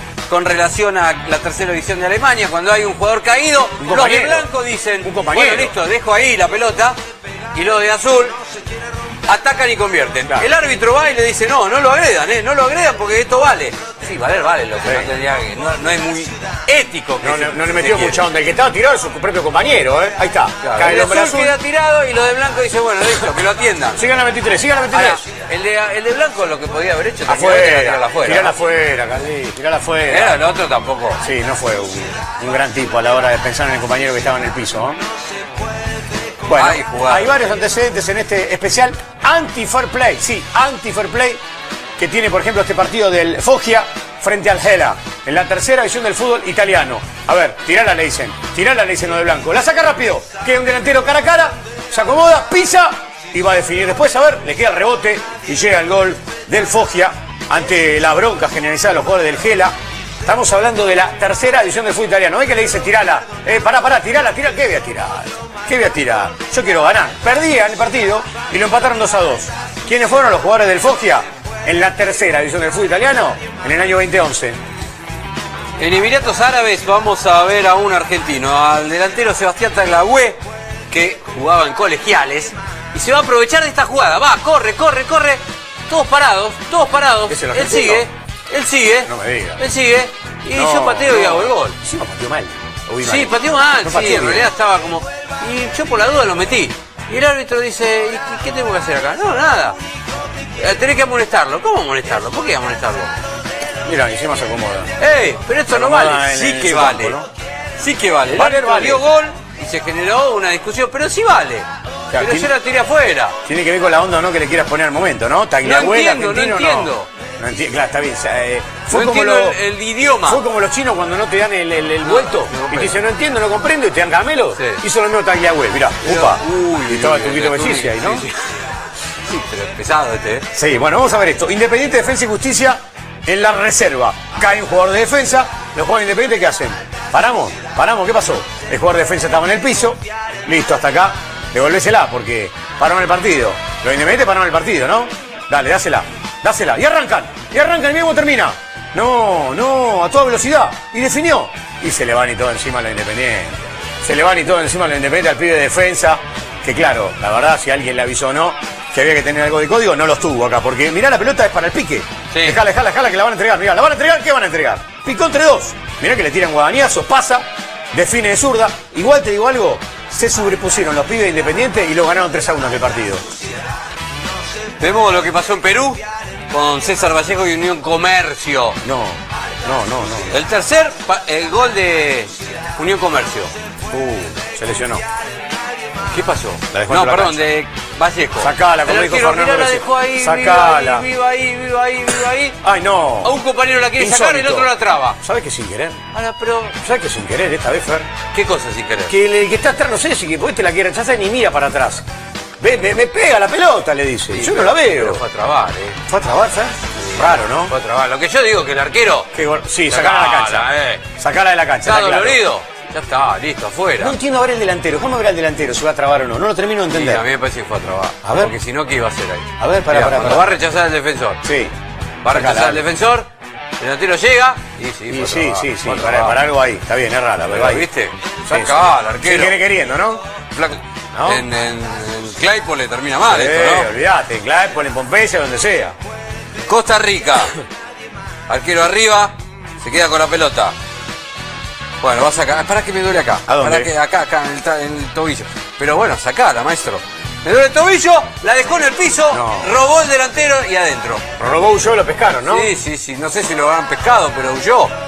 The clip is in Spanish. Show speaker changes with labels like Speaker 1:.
Speaker 1: con relación a la tercera división de Alemania, cuando hay un jugador caído,
Speaker 2: Un
Speaker 1: los de blanco dicen,
Speaker 2: Un
Speaker 1: bueno, listo, dejo ahí la pelota, y los de azul atacan y convierten.
Speaker 2: Claro.
Speaker 1: El árbitro va y le dice, no, no lo agredan, eh, no lo agredan porque esto vale. Sí, valer vale, lo que no, tendría que- no, no es muy ético. que
Speaker 2: No,
Speaker 1: se-
Speaker 2: no, no le
Speaker 1: se
Speaker 2: metió
Speaker 1: quiere.
Speaker 2: mucha onda. El que estaba tirado es su propio compañero, ¿eh? Ahí está.
Speaker 1: Claro,
Speaker 2: Cae
Speaker 1: el
Speaker 2: el hombre
Speaker 1: azul
Speaker 2: azul.
Speaker 1: queda tirado y los de blanco dicen, bueno, listo, que lo atiendan.
Speaker 2: Sigan a 23, sigan a 23.
Speaker 1: Ahora, el de, el de blanco lo que podía haber hecho era
Speaker 2: Afuera,
Speaker 1: tirarla afuera.
Speaker 2: tirala afuera, Carly, tirala afuera.
Speaker 1: Era el otro tampoco.
Speaker 2: Sí, no fue un, un gran tipo a la hora de pensar en el compañero que estaba en el piso. ¿no? Bueno,
Speaker 1: Ay,
Speaker 2: hay varios antecedentes en este especial anti-fair play. Sí, anti-fair play que tiene, por ejemplo, este partido del Foggia frente al Gela en la tercera edición del fútbol italiano. A ver, tirala, le dicen. Tirala, le dicen lo de blanco. La saca rápido. Queda un delantero cara a cara, se acomoda, pisa y va a definir. Después, a ver, le queda el rebote y llega el gol del Foggia ante la bronca generalizada de los jugadores del Gela. Estamos hablando de la tercera edición del fútbol italiano. ¿Ves que le dice tirala? Eh, pará, pará, tirala, tirala. ¿Qué voy a tirar? ¿Qué voy a tirar? Yo quiero ganar. Perdían el partido y lo empataron 2 a 2. ¿Quiénes fueron los jugadores del Foggia? En la tercera edición del fútbol italiano, en el año 2011.
Speaker 1: En Emiratos Árabes vamos a ver a un argentino, al delantero Sebastián Taglagüe, que jugaba en colegiales, y se va a aprovechar de esta jugada. Va, corre, corre, corre. Todos parados, todos parados.
Speaker 2: ¿Es el
Speaker 1: Él sigue, él sigue.
Speaker 2: No me diga.
Speaker 1: Él sigue. Y
Speaker 2: No,
Speaker 1: yo pateo y hago el gol.
Speaker 2: Sí, pateó mal.
Speaker 1: Sí, pateó mal,
Speaker 2: No
Speaker 1: sí,
Speaker 2: pateó
Speaker 1: en
Speaker 2: bien.
Speaker 1: realidad estaba como... Y yo por la duda lo metí. Y el árbitro dice, ¿y qué tengo que hacer acá? No, nada. Eh, Tenés que amonestarlo. ¿Cómo amonestarlo? ¿Por qué amonestarlo?
Speaker 2: Mira, encima se acomoda.
Speaker 1: ¡Ey! Pero esto no vale.
Speaker 2: en-
Speaker 1: Sí
Speaker 2: en
Speaker 1: que vale.
Speaker 2: campo, ¿no?
Speaker 1: Sí que vale. Árbitro
Speaker 2: vale.
Speaker 1: dio gol y se generó una discusión. Pero sí vale. Pero
Speaker 2: tiene-
Speaker 1: yo la tiré afuera.
Speaker 2: Tiene que ver con la onda o no que le quieras poner al momento, ¿no? Tagliagüe, el
Speaker 1: entiendo, no entiendo.
Speaker 2: No entiendo, claro, está bien. eh, fue
Speaker 1: No
Speaker 2: como lo-
Speaker 1: el, el idioma.
Speaker 2: Fue como los chinos cuando no te dan el, el- el
Speaker 1: No,
Speaker 2: vuelto
Speaker 1: no
Speaker 2: y te dicen no entiendo, no comprendo y te dan caramelo.
Speaker 1: Sí.
Speaker 2: Hizo lo mismo Tagliagüe, mirá, upa.
Speaker 1: Uy,
Speaker 2: y estaba el tuquito Messi ahí, ¿no?
Speaker 1: sí, sí. Sí, pero es pesado este, ¿eh?
Speaker 2: Sí, bueno, vamos a ver esto. Independiente Defensa y Justicia en la reserva. Cae un jugador de defensa. Los jugadores independientes, ¿qué hacen? ¿Paramos? ¿Paramos? ¿Qué pasó? El jugador de defensa estaba en el piso. Listo, hasta acá. Devolvésela porque pararon el partido. Los independientes pararon el partido, ¿no? Dale, dásela. Dásela. Y arrancan. Y arrancan y mismo termina. No, no, a toda velocidad. Y definió. Y se le van y todo encima a los independientes. Se le van y todo encima a los independientes al pibe de defensa. Que claro, la verdad, si alguien le avisó o no, que había que tener algo de código, no los tuvo acá. Porque mirá, la pelota es para el pique.
Speaker 1: Sí.
Speaker 2: Dejala, dejala, dejala, que la van a entregar. Mirá, la van a entregar, ¿qué van a entregar? Picó entre dos. Mirá que le tiran guadañazos, pasa, define de zurda. Igual te digo algo, se sobrepusieron los pibes de Independiente y lo ganaron 3 a 1 aquel partido.
Speaker 1: Vemos lo que pasó en Perú con César Vallejo y Unión Comercio.
Speaker 2: No, no, no, no.
Speaker 1: El tercer, el gol de Unión Comercio.
Speaker 2: Uh, se lesionó.
Speaker 1: ¿Qué pasó?
Speaker 2: La dejó
Speaker 1: no,
Speaker 2: en la
Speaker 1: perdón,
Speaker 2: cancha.
Speaker 1: de Vallejo.
Speaker 2: Sacala, como dijo Fernando
Speaker 1: mirá, la dejó ahí,
Speaker 2: Sacala.
Speaker 1: viva ahí, viva ahí, viva ahí.
Speaker 2: Ay, no.
Speaker 1: A un compañero la quiere sacar y el
Speaker 2: Insólito.
Speaker 1: otro la traba.
Speaker 2: ¿Sabes que sin querer?
Speaker 1: Ahora, pero...
Speaker 2: ¿Sabes que sin querer esta vez, Fer?
Speaker 1: ¿Qué cosa sin querer?
Speaker 2: Que el que está atrás, no sé si que te la quiere rechazar ni mira para atrás. Ve, me, me pega la pelota, le dice.
Speaker 1: Sí,
Speaker 2: Yo no la veo.
Speaker 1: Pero fue a trabar, eh.
Speaker 2: ¿Fue a trabar, Fer? Raro, ¿no?
Speaker 1: Fue a trabar. Lo que yo digo que el arquero
Speaker 2: Sí, sacala de la cancha.
Speaker 1: Sacala, eh.
Speaker 2: Sacala de la cancha.
Speaker 1: está
Speaker 2: está claro.
Speaker 1: Ya está, listo, afuera.
Speaker 2: No entiendo ahora el delantero. ¿Cómo verá el delantero si va a trabar o no? No lo termino de
Speaker 1: Sí,
Speaker 2: entender.
Speaker 1: a mí me parece que fue a trabar.
Speaker 2: A ver.
Speaker 1: Porque si no, ¿qué iba a hacer ahí?
Speaker 2: A ver,
Speaker 1: Mirá,
Speaker 2: pará,
Speaker 1: cuando
Speaker 2: pará.
Speaker 1: va a rechazar el defensor.
Speaker 2: Sí.
Speaker 1: Va a rechazar el defensor, el delantero llega y sí,
Speaker 2: Y sí,
Speaker 1: trabar,
Speaker 2: sí, sí. Para, para algo ahí. Está bien, es rara, pero
Speaker 1: Pero,
Speaker 2: ahí.
Speaker 1: ¿Viste?
Speaker 2: Sí,
Speaker 1: Saca
Speaker 2: sí.
Speaker 1: al
Speaker 2: Sí,
Speaker 1: arquero.
Speaker 2: quiere queriendo, ¿no?
Speaker 1: Flaco.
Speaker 2: ¿No?
Speaker 1: En, en, en Claypole termina mal
Speaker 2: Eh,
Speaker 1: esto, ¿no?
Speaker 2: olvídate. En Claypole, en Pompeya, donde sea.
Speaker 1: Costa Rica. Arquero arriba, se queda con la pelota. Bueno, va a sacar. Para que me duele acá.
Speaker 2: ¿A dónde?
Speaker 1: Pará que acá, acá, en el, tra- en el tobillo. Pero bueno, sacala, maestro. Me duele el tobillo, la dejó en el piso,
Speaker 2: No.
Speaker 1: robó el delantero y adentro.
Speaker 2: Robó, huyó, lo pescaron, ¿no?
Speaker 1: Sí, sí, sí. No sé si lo habrán pescado, pero huyó.